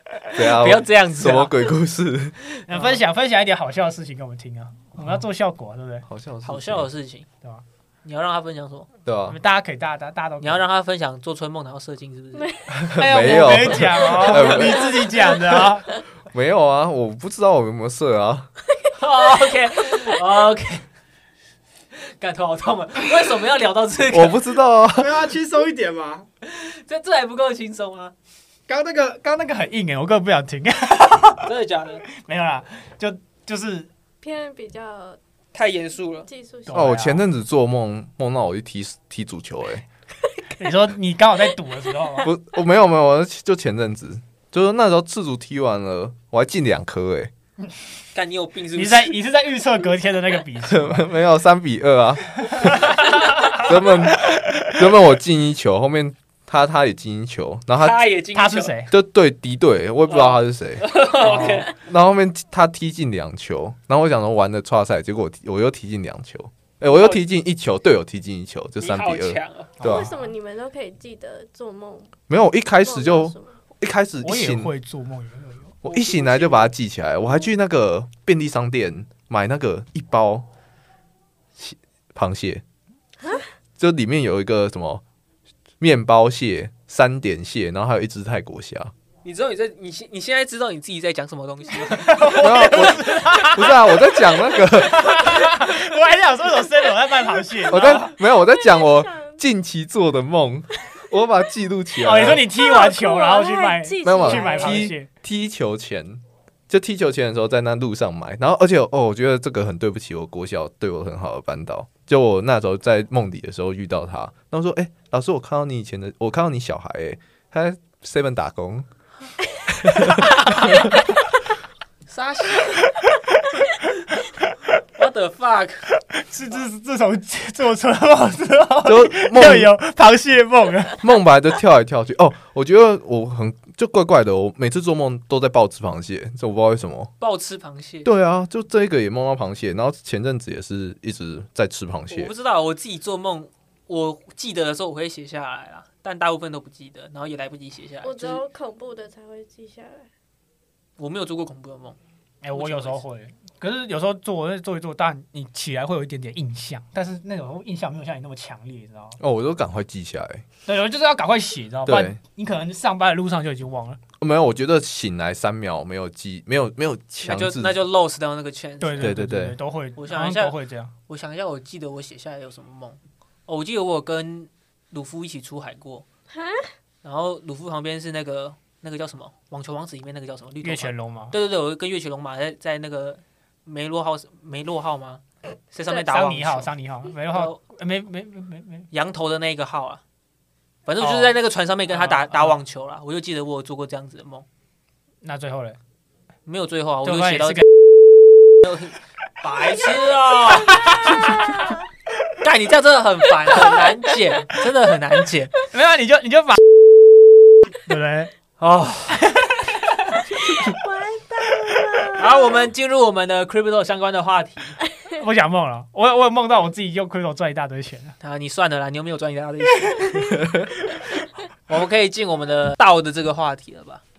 对啊，不要这样子、什啊么，鬼故事？呃分享分享一点好笑的事情给我们听啊，我们要做效果啊，对不对？好笑，好笑的，事情，对吧？你要让他分享什么？对我啊们，大家可以，大家大家大家都可以你要让他分享做春梦然后射精，是不 是？ 哎没呀，有哎我没讲 哦，你自己讲的啊。没有啊，我不知道我有没有射啊， 哦 OK 哦 OK，感头好痛啊！为什么要聊到这我个？不知道啊， 没有啊，轻松一点嘛。这这还不够轻松啊！刚那个刚那个很硬哎，我根本不想听。 真的假的？没有啦，就 就是偏比较太严肃了。技术性懂。哦，我前阵子做梦，梦到我去踢踢足球、欸，你说你刚好在赌的时候 嘛，不，我没有没有，我就前阵子，就是那时候赤足踢完了，我还进两颗、欸，看你有病是不你是？是在你是在预测隔天的那个 比数吗。没有三比二啊，原本原本我进一球，后面他他也进一球，然后他他也进他是？ 谁？哦就对敌对，我也不知道他是谁， OK，然后后面他踢进两球，然后我想说玩的差赛，结果我踢我又踢进两球，哎、我又踢进一球，队友踢进一球，就三比二，哦！对啊为什么你们都可以记得做梦？没有，我一开始梦就到什么一开始一哦我也醒，会做梦， 有有有。我一醒来就把它记起来，我还去那个便利商店买那个一包蟹螃蟹，啊就里面有一个什么面包蟹、三点蟹，然后还有一只泰国虾。 你知道你在你现你现在知道你自己在讲什么东西 吗？然后啊我不是啊，我在讲那个，我还想说什么生我在卖螃蟹。我在没有我在讲我想近期做的梦，我把它记录起来。哦，你说你踢完 球然后去买去记起没有来买没有螃蟹，踢球前，就踢球前的时候在那路上买，然后而且哦，我觉得这个很对不起我国小对我很好的班导，就我那时候在梦里的时候遇到他，然后说，哎、老师，我看到你以前的，我看到你小孩、诶，他在 seven 打工，傻笑，What the fuck？是自自从 做春梦之后，就梦又有螃蟹梦了。梦白就跳来跳去。哦，我觉得我很就怪怪的，我每次做梦都在抱吃螃蟹，这我不知道为什么。暴吃螃蟹。对啊，就这个也梦到螃蟹，然后前阵子也是一直在吃螃我蟹不。知道，我自己做梦，我记得的时候我会写下来啦，但大部分都不记得，然后也来不及写下来。我就只是有恐怖的才会记下来。我没有做过恐怖的梦，哎、我有时候会，可是有时候做那做一做，但你起来会有一点点印象，但是那种印象没有像你那么强烈，你知道吗？哦，我都赶快记下来。对，我就是要赶快写，你知道吗？不对然你可能上班的路上就已经忘了。没有，我觉得醒来三秒没有记，没有没有那强制就，那就 lost 掉那个 chance。对对对对对对都会，我想好像一下都会这样。我想一下，我记得我写下来有什么梦。哦，我记得我有跟鲁夫一起出海过哈，然后鲁夫旁边是那个那个叫什么《网球王子》里面那个叫什么绿头月发全龙嘛，对对对，我跟月球龙马在在那个梅洛号梅洛号吗？在上面打桑网尼号，球，桑尼号，没有号，然呃没没没没没，羊头的那个号啊。反正我就哦是在那个船上面跟他打、啊打网球啦，我就记得我有做过这样子的梦，那最后嘞，没有最后啊，我最就后也写到是个白痴哦、 干你这样真的很烦，很难剪，真的很难剪没有，你就你就把， 对不对？哦。完蛋了！好，我们进入我们的 crypto 相关的话题不想梦了，我我有梦到我自己用 crypto 赚一大堆钱了。啊，你算了啦，你又没有赚一大堆钱， 我们可以进我们的道的这个话题了吧？